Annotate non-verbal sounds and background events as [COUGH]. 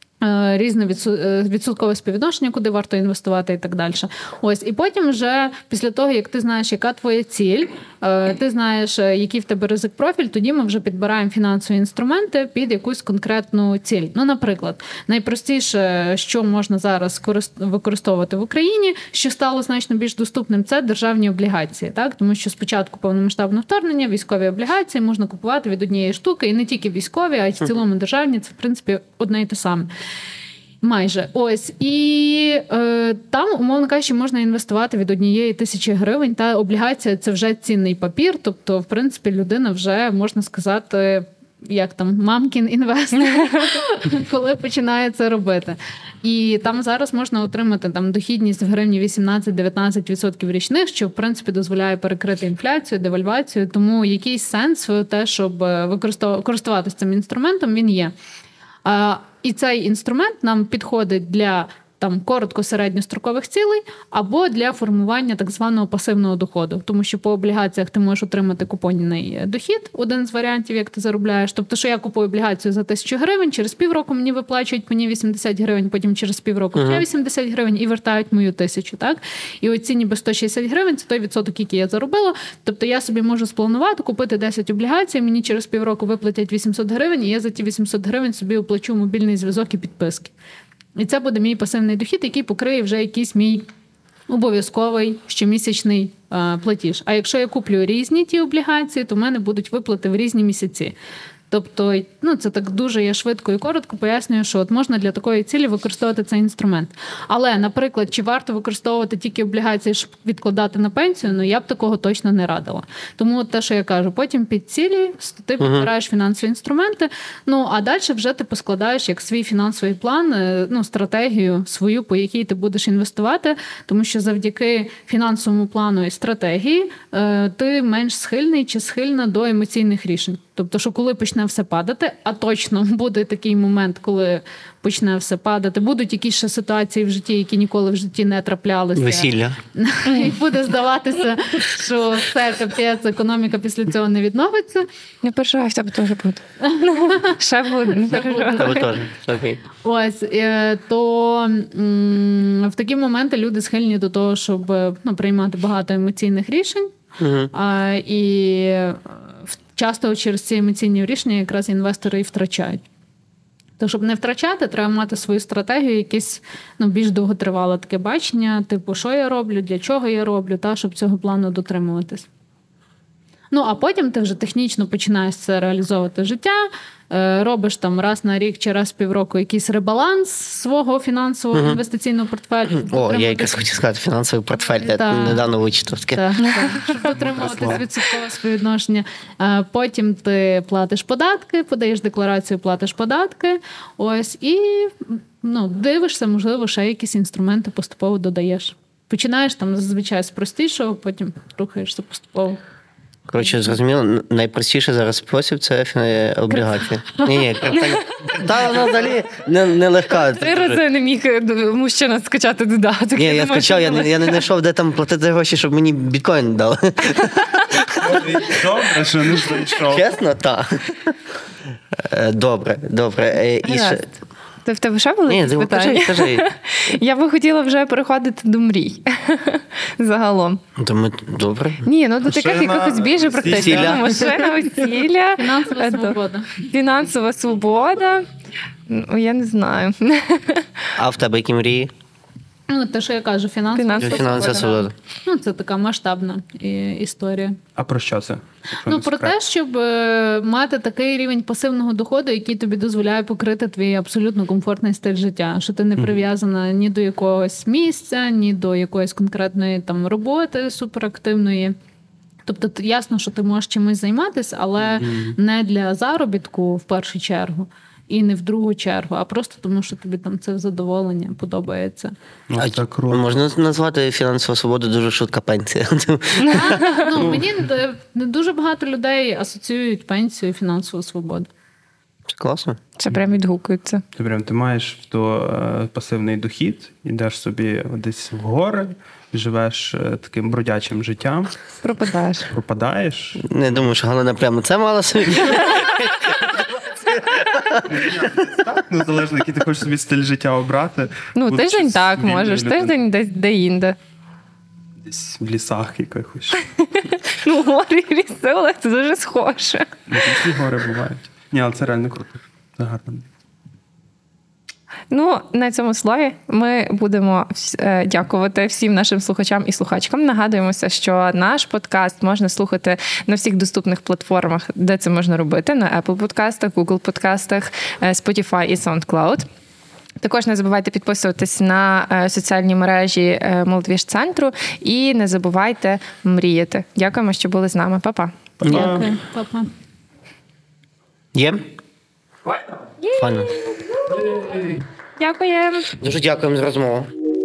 Е, Різне е, відсоткове співвідношення, куди варто інвестувати, і так далі. Ось, і потім, вже після того, як ти знаєш, яка твоя ціль, е, ти знаєш, який в тебе ризик профіль, тоді ми вже підбираємо фінансові інструменти під якусь конкретну ціль. Ну, наприклад, найпростіше, що можна зараз корис- використовувати в Україні, що стало значно більш доступним, це державні облігації. Так, тому що спочатку повномасштабного вторгнення військові облігації можна купувати від однієї штуки, і не тільки військові, а й в цілому державні. Це в принципі одне і те саме. Майже ось і е, там, умовно кажучи, можна інвестувати від однієї тисячі гривень. Та облігація це вже цінний папір. Тобто, в принципі, людина вже можна сказати, як там мамкін інвестор, [LAUGHS] коли починає це робити. І там зараз можна отримати там дохідність в гривні 18-19% річних, що в принципі дозволяє перекрити інфляцію, девальвацію. Тому якийсь сенс в те, щоб е, користуватися цим інструментом, він є. І цей інструмент нам підходить для там коротко середньострокових цілей, або для формування так званого пасивного доходу, тому що по облігаціях ти можеш отримати купонний дохід, один з варіантів, як ти заробляєш. Тобто, що я купую облігацію за тисячу гривень, через півроку мені виплачують по ній 80 гривень, потім через півроку ще 80 гривень і вертають мою тисячу. Так і оці ніби 160 гривень це той відсоток, який я заробила. Тобто я собі можу спланувати, купити 10 облігацій, мені через півроку виплатять 800 гривень, і я за ті 800 гривень собі оплачу мобільний зв'язок і підписки. І це буде мій пасивний дохід, який покриє вже якийсь мій обов'язковий щомісячний е, платіж. А якщо я куплю різні ті облігації, то в мене будуть виплати в різні місяці. Тобто, ну це так дуже я швидко і коротко пояснюю, що от можна для такої цілі використовувати цей інструмент. Але, наприклад, чи варто використовувати тільки облігації, щоб відкладати на пенсію, ну я б такого точно не радила. Тому от те, що я кажу, потім під цілі ти підбираєш фінансові інструменти. Ну а далі вже ти поскладаєш як свій фінансовий план, е, ну стратегію свою, по якій ти будеш інвестувати, тому що завдяки фінансовому плану і стратегії е, ти менш схильний чи схильна до емоційних рішень. Тобто, що коли почне все падати, а точно [LAUGHS] буде такий момент, коли почне все падати, будуть якісь ще ситуації в житті, які ніколи в житті не траплялися. Весілля. [LAUGHS] І буде здаватися, що все капець, економіка після цього не відновиться. Не переживай, в тебе теж буде. [LAUGHS] Ще буде. Ось е, то в такі моменти люди схильні до того, щоб ну, приймати багато емоційних рішень. Мгм. А, і е, часто через ці емоційні рішення якраз інвестори і втрачають. То, щоб не втрачати, треба мати свою стратегію, якесь ну, більш довготривале таке бачення, типу, що я роблю, для чого я роблю, та, щоб цього плану дотримуватись. Ну, а потім ти вже технічно починаєш це реалізовувати життя, е, робиш там раз на рік чи раз в півроку якийсь ребаланс свого фінансового інвестиційного портфелю. О, я якраз хотів сказати фінансовий портфель. Я недавно вичитав таке. так, так, щоб дотримуватись відсоткового співвідношення. Е, Потім ти платиш податки, подаєш декларацію, платиш податки. Ось і ну, дивишся, можливо, ще якісь інструменти поступово додаєш. Починаєш там зазвичай з простішого, потім рухаєшся поступово. Коротше, зрозуміло, найпростіший зараз спосіб це облігації. Ні, ні, [LAUGHS] та вона взагалі не, не легка. Три рази не міг е, мужчина скачати додаток. Ні, я скачав, я, не- знайшов, де там платити гроші, щоб мені біткоін дали. [LAUGHS] Добре, що не знайшов. Чесно, так. Е, Добре, добре. Е, І ще... Ти в тебе ще були Ні, якісь кажи, питання? кажи. [LAUGHS] Я би хотіла вже переходити до мрій. [LAUGHS] Загалом. То ми добре. Ні, ну до таких якихось більш практично. Машина, весілля, [LAUGHS] Фінансова е, свобода. фінансова свобода. Ну, я не знаю. А в тебе які мрії? Ну, те, що я кажу, фінансова, Фінансова свобода. Ну, це така масштабна історія. А про що це? Ну, про те, щоб е, мати такий рівень пасивного доходу, який тобі дозволяє покрити твій абсолютно комфортний стиль життя, що ти не прив'язана ні до якогось місця, ні до якоїсь конкретної там роботи суперактивної. Тобто, ясно, що ти можеш чимось займатися, але не для заробітку в першу чергу. І не в другу чергу, а просто тому, що тобі там це задоволення подобається. Ну, А круто. Можна назвати фінансова свобода дуже швидка пенсія. [LAUGHS] Ну мені не- не дуже багато людей асоціюють пенсію і фінансову свободу. Це класно. Це прям відгукується. Ти прям ти маєш то е, пасивний дохід, йдеш собі десь в гори, живеш е, таким бродячим життям, Пропадаєш. пропадаєш. Не думаю, що Галина прямо це мала собі. [LAUGHS] Ну, залежно, який ти хочеш собі стиль життя обрати. Ну, тиждень так можеш, тиждень десь де-інде. Десь в лісах якихось. [LAUGHS] Ну, гори і ліси, але це дуже схоже. Ну, Різні гори бувають. Ні, але це реально круто. Це гарно. Ну, на цьому слові ми будемо е, дякувати всім нашим слухачам і слухачкам. Нагадуємося, що наш подкаст можна слухати на всіх доступних платформах, де це можна робити: на Apple подкастах, Google подкастах, е, Spotify і SoundCloud. Також не забувайте підписуватись на е, соціальні мережі Молодвіж центру і не забувайте мріяти. Дякуємо, що були з нами. Па-па. Дякую, папа. Є? Файно. Дякуємо. Дуже дякуємо за розмову.